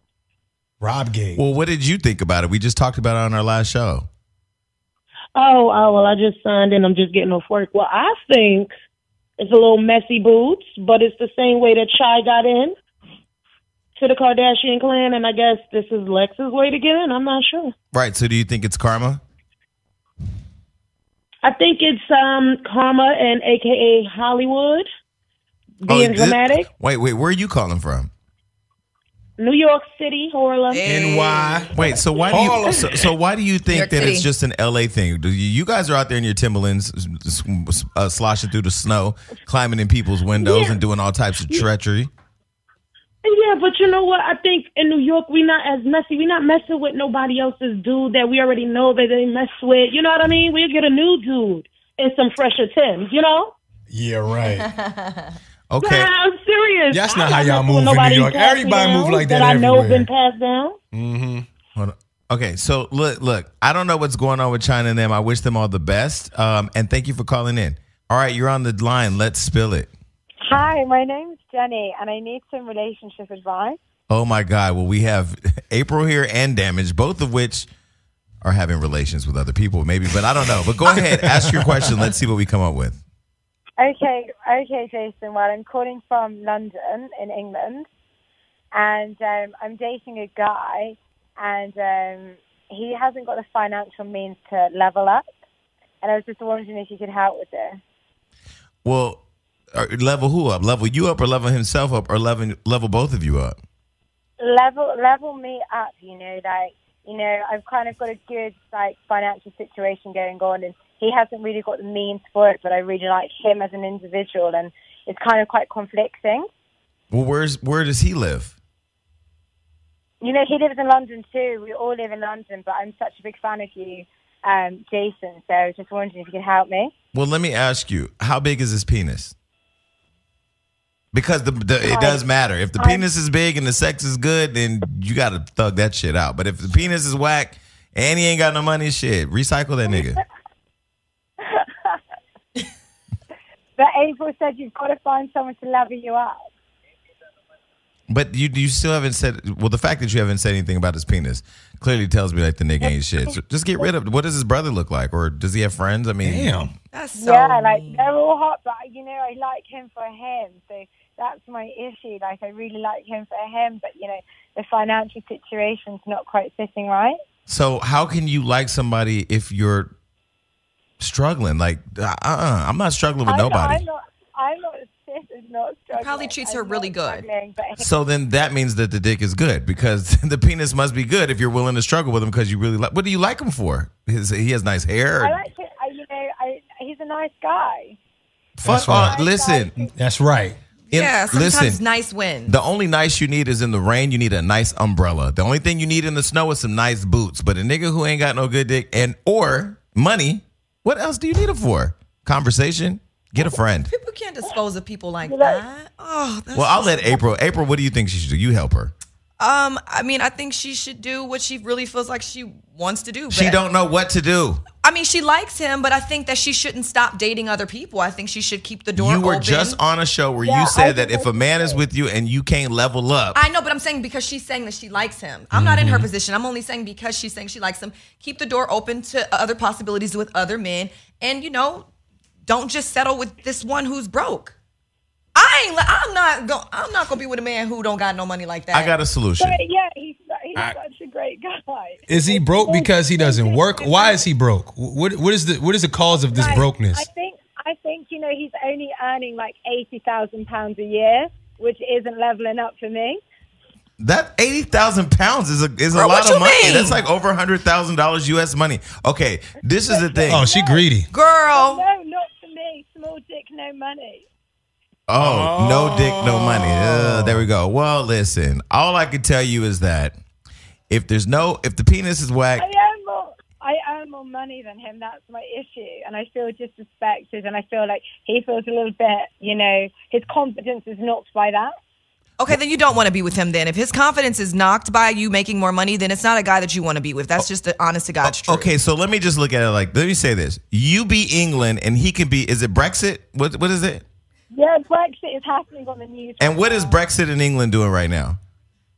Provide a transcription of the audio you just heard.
Rob Gate. Well, what did you think about it? We just talked about it on our last show. Oh, oh well, I just signed and I'm just getting off work. Well, I think it's a little messy boots, but it's the same way that Chai got in to the Kardashian clan, and I guess this is Lex's way to get in. I'm not sure. Right. So, do you think it's karma? I think it's um Karma and aka Hollywood being Oh, thi- dramatic. Wait, wait. Where are you calling from? New York City, Harlem. NY. Wait. So why do All you? of So, so why do you York think that City. it's just an LA thing? Do you, you guys are out there in your Timberlands, s- s- uh, sloshing through the snow, climbing in people's windows, and doing all types of treachery. Yeah, but you know what? I think in New York we not as messy. We not messing with nobody else's dude that we already know that they mess with. You know what I mean? We'll get a new dude and some fresher Tims, you know? Yeah, right. Okay. Nah, I'm serious. That's I'm not how y'all messing with move in New nobody York. passed Everybody move down like that I know everywhere. been passed down. Mm-hmm. Hold on. Okay, so look, look. I don't know what's going on with China and them. I wish them all the best. Um, and thank you for calling in. All right, you're on the line. Let's spill it. Hi, my name's Jenny, and I need some relationship advice. Oh my God. Well, we have April here and Damage, both of which are having relations with other people, maybe. But I don't know. But go ahead, ask your question. Let's see what we come up with. Okay, okay, Jason. Well, I'm calling from London in England, and um, I'm dating a guy, and um, he hasn't got the financial means to level up. And I was just wondering if you could help with this. Well, uh, level who up? Level you up, or level himself up, or level level both of you up? level level me up, you know, like you know, I've kind of got a good like financial situation going on and he hasn't really got the means for it, but I really like him as an individual and it's kind of quite conflicting. Well, where's where does he live? You know, he lives in London too. We all live in London, but I'm such a big fan of you, um, Jason, so I was just wondering if you could help me. Well, let me ask you, how big is his penis? Because the, the it does matter. If the penis is big and the sex is good, then you got to thug that shit out. But if the penis is whack and he ain't got no money, shit, recycle that nigga. But April said you've got to find someone to level you up. But you you still haven't said well the fact that you haven't said anything about his penis clearly tells me like the nigga ain't shit. So just get rid of. What does his brother look like, or does he have friends? I mean, Damn. That's so yeah, like mean. they're all hot, but you know, I like him for him. So that's my issue. Like I really like him for him, but you know, the financial situation's not quite sitting right. So how can you like somebody if you're struggling? Like, uh, uh, I'm not struggling with I'm nobody. Not, I'm not. I'm not. This is not struggling. Probably treats I'm her really not good. struggling, But he- So then that means that the dick is good because the penis must be good if you're willing to struggle with him because you really like. What do you like him for? His, he has nice hair. I like it. I, you know, I, he's a nice guy. Fuck That's right. off. Listen, in- That's right. yeah, sometimes listen. nice wins. the only nice you need is in the rain. You need a nice umbrella. The only thing you need in the snow is some nice boots. But a nigga who ain't got no good dick and or money, what else do you need it for? Conversation. Get a friend. People can't dispose of people like Right. that. Oh, that's Well, I'll let April. April, what do you think she should do? You help her. um. I mean, I think she should do what she really feels like she wants to do. She but- don't know what to do. I mean, she likes him, but I think that she shouldn't stop dating other people. I think she should keep the door. You were open. just on a show where Yeah, you I said that think if a man is with you and you can't level up, I know, but I'm saying because she's saying that she likes him. I'm not in Mm-hmm. her position. I'm only saying because she's saying she likes him. Keep the door open to other possibilities with other men, and you know, don't just settle with this one who's broke. I ain't. li- I'm not. Go, I'm not gonna be with a man who don't got no money like that. I got a solution. But yeah, he's he's such a great guy. Is he broke because he doesn't work? Why is he broke? What what is the what is the cause of this Right. brokenness? I think I think you know he's only earning like eighty thousand pounds a year, which isn't leveling up for me. That eighty thousand pounds is a is a Girl, lot what of you money. mean? That's like over hundred thousand dollars U.S. money. Okay, this is the thing. Oh, Oh, she greedy. girl. No, not for me. Small dick, no money. Oh, no dick, no money. Ugh, there we go. Well, listen. All I can tell you is that if there's no if the penis is whack, I earn more. I earn more money than him. That's my issue, and I feel disrespected, and I feel like he feels a little bit, you know, his confidence is knocked by that. Okay, then you don't want to be with him. Then if his confidence is knocked by you making more money, then it's not a guy that you want to be with. That's just the honest Uh, to God's truth. okay. So let me just look at it like let me say this: you be England and he can be. Is it Brexit? What what is it? Yeah, Brexit is happening on the news. And right what is now. Brexit in England doing right now?